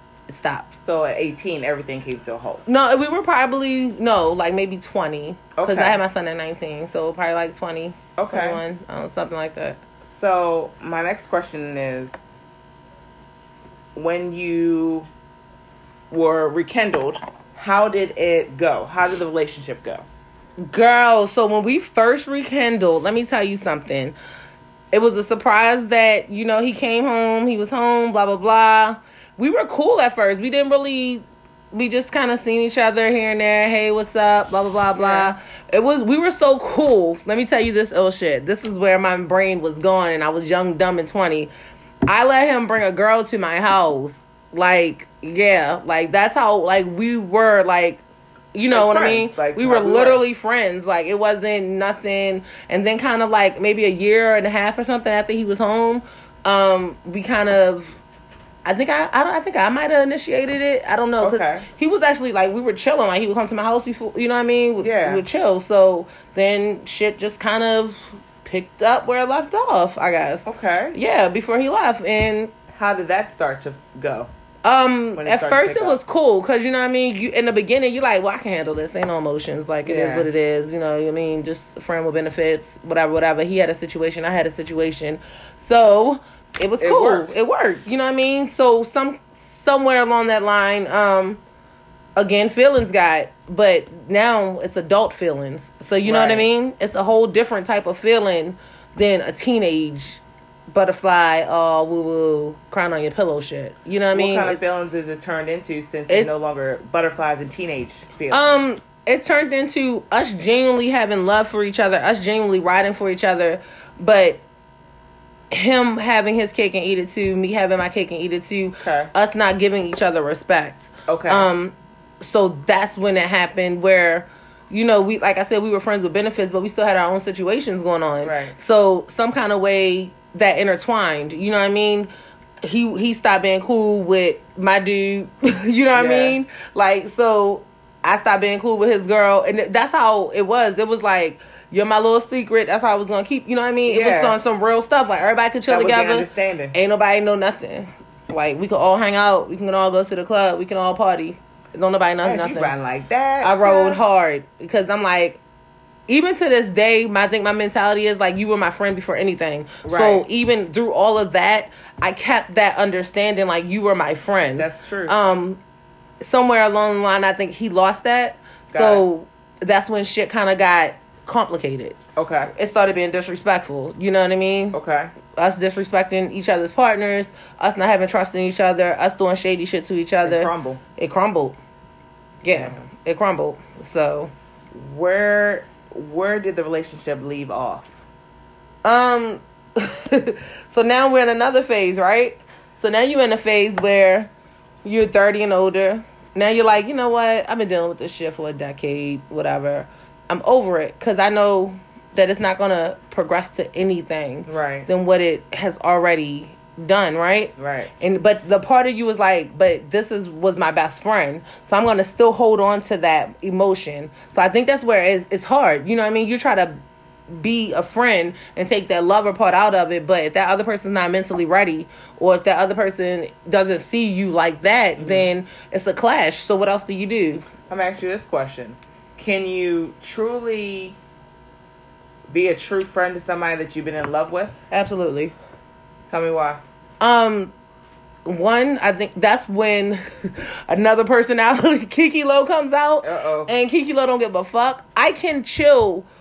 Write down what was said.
It stopped. So at 18, everything came to a halt. No, we were probably, no, like maybe 20. Because Okay. I had my son at 19. So probably like 20, Okay. 21, uh, something like that. So my next question is when you were rekindled, how did it go? How did the relationship go? Girl, so when we first rekindled, let me tell you something. It was a surprise that, you know, he came home, he was home, blah, blah, blah. We were cool at first. We didn't really, we just kind of seen each other here and there. Hey, what's up? Blah, blah, blah, blah. Yeah. It was, we were so cool. Let me tell you this ill shit. This is where my brain was going and I was young, dumb, and 20. I let him bring a girl to my house. Like, yeah, like that's how, like, we were, like, you know Like what I friends, mean? like we how were we were. literally friends. Like it wasn't nothing. And then kind of like maybe a year and a half or something after he was home, um, we kind of. I think I I, don't, I think I might have initiated it. I don't know because Okay. he was actually like we were chilling. Like he would come to my house before, you know what I mean? We- Yeah. we would chill. So then shit just kind of picked up where it left off. I guess. Okay. Yeah, before he left, and How did that start to go? um, When it at started to first pick it up. was cool because you know what I mean. You in the beginning, you're like, well, I can handle this. Ain't no emotions. Like it is Yeah. what it is. You know, what I mean, just a friend with benefits, whatever, whatever. He had a situation. I had a situation. So it was It cool. worked. It worked. You know what I mean. So some somewhere along that line, um, again, feelings got, but now it's adult feelings. So you know what I Right. mean. It's a whole different type of feeling than a teenage. Butterfly, all woo woo, crying on your pillow shit. You know what I mean? what kind of feelings is it turned into since it's- it's no longer butterflies and teenage feelings? Um, it turned into us genuinely having love for each other, us genuinely riding for each other, but him having his cake and eat it too, me having my cake and eat it too, okay. us not giving each other respect. Okay. uh, Um, so that's when it happened where, you know, we like I said, we were friends with benefits, but we still had our own situations going on. Right. So some kind of way that intertwined. You know what I mean? He he stopped being cool with my dude. you know what I Yeah. mean? Like so, I stopped being cool with his girl, and th- that's how it was. It was like. You're my little secret. That's how I was gonna keep. You know what I mean? It Yeah. was on some real stuff. Like everybody could chill that was the together. understanding. Ain't nobody know nothing. Like we can all hang out. We can all go to the club. We can all party. Don't nobody know Yes, nothing. you riding like that. I rode sis. hard because I'm like, even to this day, my I think my mentality is like you were my friend before anything. Right. So even through all of that, I kept that understanding like you were my friend. That's true. um somewhere along the line I think he lost that. Got so that's when shit kinda got complicated. okay. It started being disrespectful. You know what I mean? Okay. us disrespecting each other's partners, us not having trust in each other, us doing shady shit to each other. And crumble. it crumbled. Yeah, it crumbled. So, Where where did the relationship leave off? um, so now we're in another phase, right? So now you're in a phase where you're 30 and older. Now you're like, you know what? I've been dealing with this shit for a decade, whatever. I'm over it because I know that it's not going to progress to anything Right. than what it has already done, right? right. and but the part of you was like but this is was my best friend so i'm gonna still hold on to that emotion so i think that's where it's, it's hard you know what i mean you try to be a friend and take that lover part out of it but if that other person's not mentally ready or if that other person doesn't see you like that then it's a clash so what else do you do I'm gonna ask you this question. Can you truly be a true friend to somebody that you've been in love with? absolutely Tell me why. um one i think that's when another personality kiki low comes out Uh oh. and Kiki Lo don't give a fuck. I can chill.